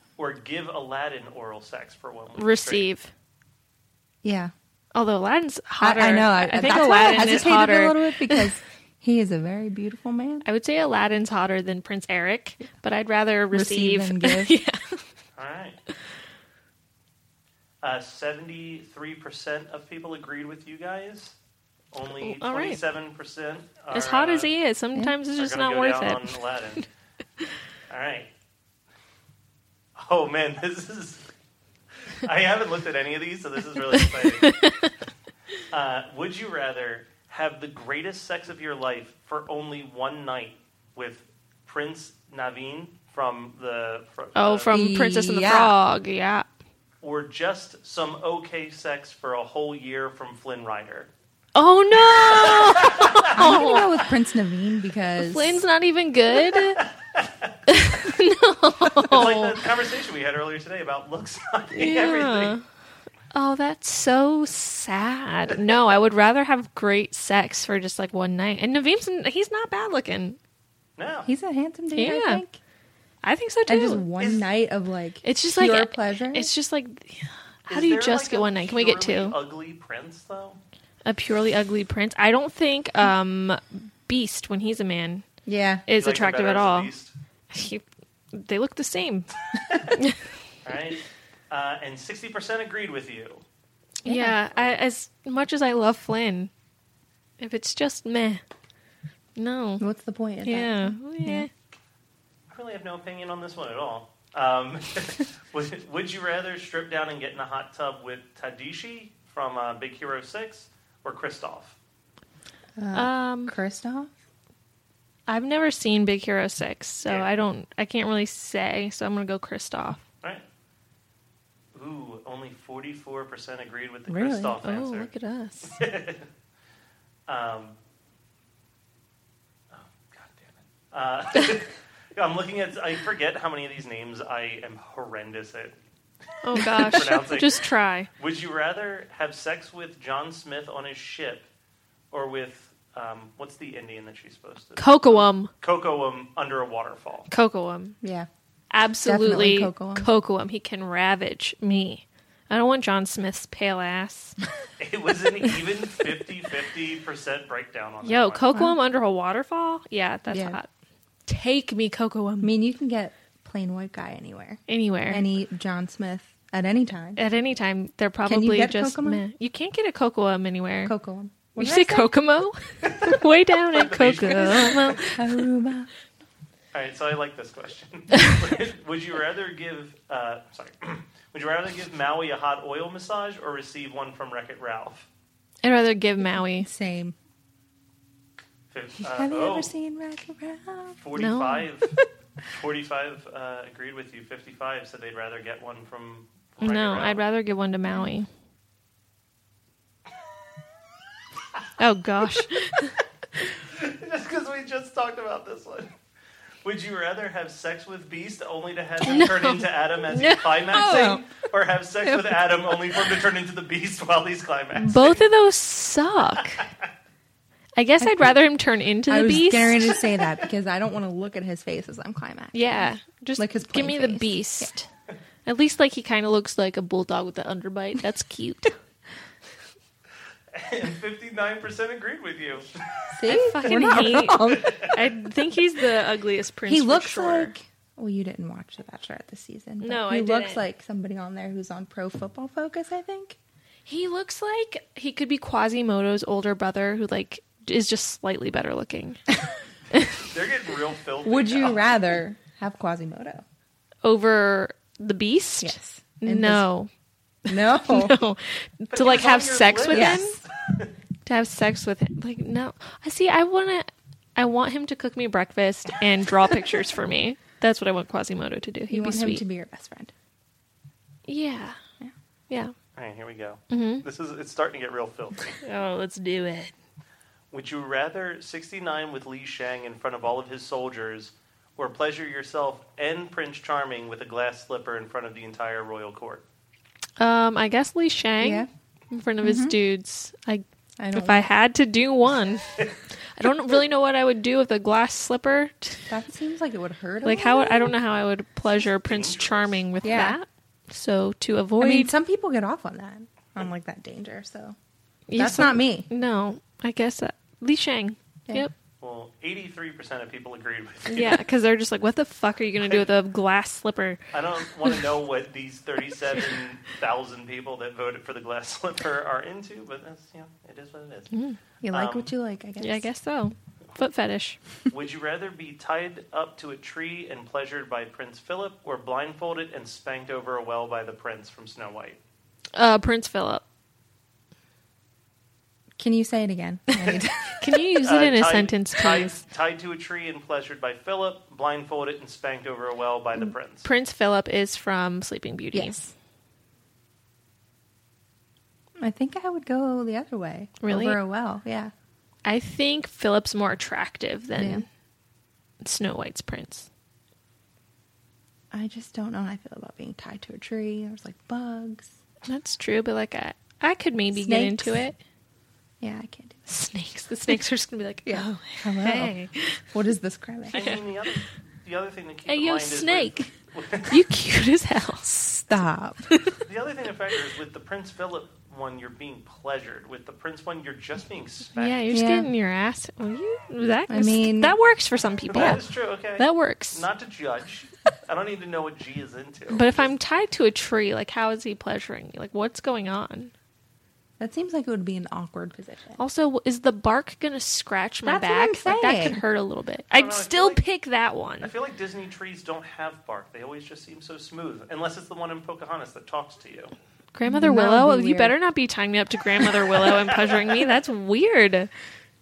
or give Aladdin oral sex for one week Receive. Yeah, Although Aladdin's I- hotter. I, know. I, I, think that's why Aladdin is hesitated a hotter. little bit because he is a very beautiful man. I would say Aladdin's hotter than Prince Eric, but I'd rather receive. Receive than give. yeah. All right. Uh, 73% of people agreed with you guys. Only Oh, All right. 27%. Are, As hot uh, as he is, sometimes it's are just gonna not go worth down it. On Aladdin. All right. Oh, man, this is. I haven't looked at any of these, so this is really exciting. uh, would you rather have the greatest sex of your life for only one night with Prince Naveen from the. From, Oh, uh, from Princess and the Yeah. Frog, yeah. or just some okay sex for a whole year from Flynn Rider. Oh no, I'm gonna go with Prince Naveen because Oh. Flynn's not even good. It's like the conversation we had earlier today about looks not being Oh. Yeah. everything. Oh, that's so sad. No, I would rather have great sex for just like one night. And Naveen's he's not bad looking. No. he's a handsome dude. Yeah, I think. I think so too. And just one Is- night of like it's just like uh, pure pleasure. It's just like how Is do you there, just like, get a one night? Can we get purely two? Ugly prince though. a purely ugly prince. I don't think um Beast when he's a man yeah, is Hmm. You like him attractive better at as a all. beast? He- they look the same. All right. Uh, and sixty percent agreed with you. Yeah, I, as much as I love Flynn, if it's just meh, No. What's the point? At Yeah. That? Well, yeah. I really have no opinion on this one at all. Um, would, would you rather strip down and get in a hot tub with Tadishi from uh, Big Hero 6 or Kristoff? Um, Uh, Kristoff. I've never seen Big Hero Six, so Yeah. I don't. I can't really say. So I'm gonna go Kristoff. Right? Ooh, only 44% agreed with the Really? Kristoff Oh, answer. look at us. Um, oh, God damn it. Uh, yeah, I'm looking at, I forget how many of these names I am horrendous at. Oh gosh. Pronouncing. Just try. Would you rather have sex with John Smith on his ship or with, um, what's the Indian that she's supposed to? Cocoum. Cocoam under a waterfall. Cocoum. Yeah. Absolutely. Cocoum. Cocoum. He can ravage me. I don't want John Smith's pale ass. It was an even 50 50% breakdown on that. Yo, one. Cocoum under a waterfall? Yeah, that's Yeah. hot. Take me, Cocoum. I mean, you can get plain white guy anywhere, Anywhere. any John Smith at any time. At any time, they're probably Can you get just Kokomo? meh. You can't get a Cocoum anywhere. Cocoa. you say Kokomo? Way down at Kokomo. Aruba. All right, so I like this question. would you rather give, uh, sorry, would you rather give Maui a hot oil massage or receive one from Wreck It Ralph? I'd rather give Maui. Same. Fif- uh, Have you oh, ever seen Wreck-It Ralph? 45, 45 uh, agreed with you. 55 said they'd rather get one from. from Wreck-It No, Ralph. I'd rather give one to Maui. Oh gosh. Just because we just talked about this one. Would you rather have sex with Beast only to have him turn into Adam as he's climaxing, or have sex with Adam only for him to turn into the Beast while he's climaxing? Both of those suck. I guess I'd rather him turn into the I was beast. getting ready to say that because I don't want to look at his face as I'm climaxing. Yeah, just Like his give plain me the face. beast. At least like he kind of looks like a bulldog with the underbite. That's cute. And fifty-nine percent agreed with you. See, fucking We're not hate- wrong. I think he's the ugliest prince. he for looks sure. like. Well, you didn't watch The Bachelor this season. but No, he I looks didn't. like somebody on there who's on Pro Football Focus. I think. he looks like he could be Quasimodo's older brother, who like is just slightly better looking. They're getting real filthy. Would you now. rather have Quasimodo? Over the beast? Yes. And No, his- no. no. to like he's on have your sex with list. him. Yes. to have sex with him. Like no, I see. I want to. I want him to cook me breakfast and draw pictures for me. That's what I want Quasimodo to do. He'd You be want sweet. him to be your best friend. yeah. Yeah. Yeah. All right, here we go. Mm-hmm. This is it's starting to get real filthy. Oh, let's do it. Would you rather 69 with Li Shang in front of all of his soldiers, or pleasure yourself and Prince Charming with a glass slipper in front of the entire royal court? Um, I guess Lee Shang Yeah. Mm-hmm. in front of his dudes. I, I don't. if I had to do one, I don't really know what I would do with a glass slipper. that seems like it would hurt. a like how little. I don't know how I would pleasure Prince dangerous. Charming with Yeah. that. So to avoid, I mean, some people get off on that, on like that danger. So Yeah, that's some- not me. No, I guess that Lee Shang. Yeah. Yep. Well, 83% of people agreed with you. Yeah, because they're just like, what the fuck are you going to do with a glass slipper? I don't want to know what these 37,000 people that voted for the glass slipper are into, but that's, you know, it is what it is. You like Um, what you like, I guess. Yeah, I guess so. Foot fetish. Would you rather be tied up to a tree and pleasured by Prince Philip, or blindfolded and spanked over a well by the prince from Snow White? Uh, Prince Philip. Can you say it again? I need- Can you use it Uh, in a tied- sentence, tied- please? Tied to a tree and pleasured by Philip, blindfolded and spanked over a well by the prince. Prince Philip is from Sleeping Beauty. yes. I think I would go the other way. Really? Over a well. Yeah. I think Philip's more attractive than Snow White's prince. I just don't know how I feel about being tied to a tree. There's like bugs. That's true, but like I, I could maybe get Snakes. into it. Yeah, I can't do that. Snakes. The snakes are just gonna be like, Yeah. oh, Hello. hey, What is this crime? I mean, the other, the other thing to keep hey, in yo, mind snake, is with, you cute as hell. Stop. the other thing to factor is with the Prince Philip one, you're being pleasured. With the prince one, you're just being spanked. Yeah, you're just Yeah. getting your ass. Well, you, that, I mean- that works for some people. That is true. Okay, That works. not to judge. I don't need to know what G is into. But if I'm tied to a tree, like how is he pleasuring me? Like what's going on? That seems like it would be an awkward position. Also, is the bark gonna scratch my That's what back? I'm Like, that saying. Oh, could hurt a little bit. I don't know, I I'd feel still like- pick that I one. feel like Disney trees don't have bark. They always just seem so smooth, unless it's the one in Pocahontas that talks to you. Grandmother That would Willow, be you weird. better not be tying me up to Grandmother Willow and pleasuring me. That's weird.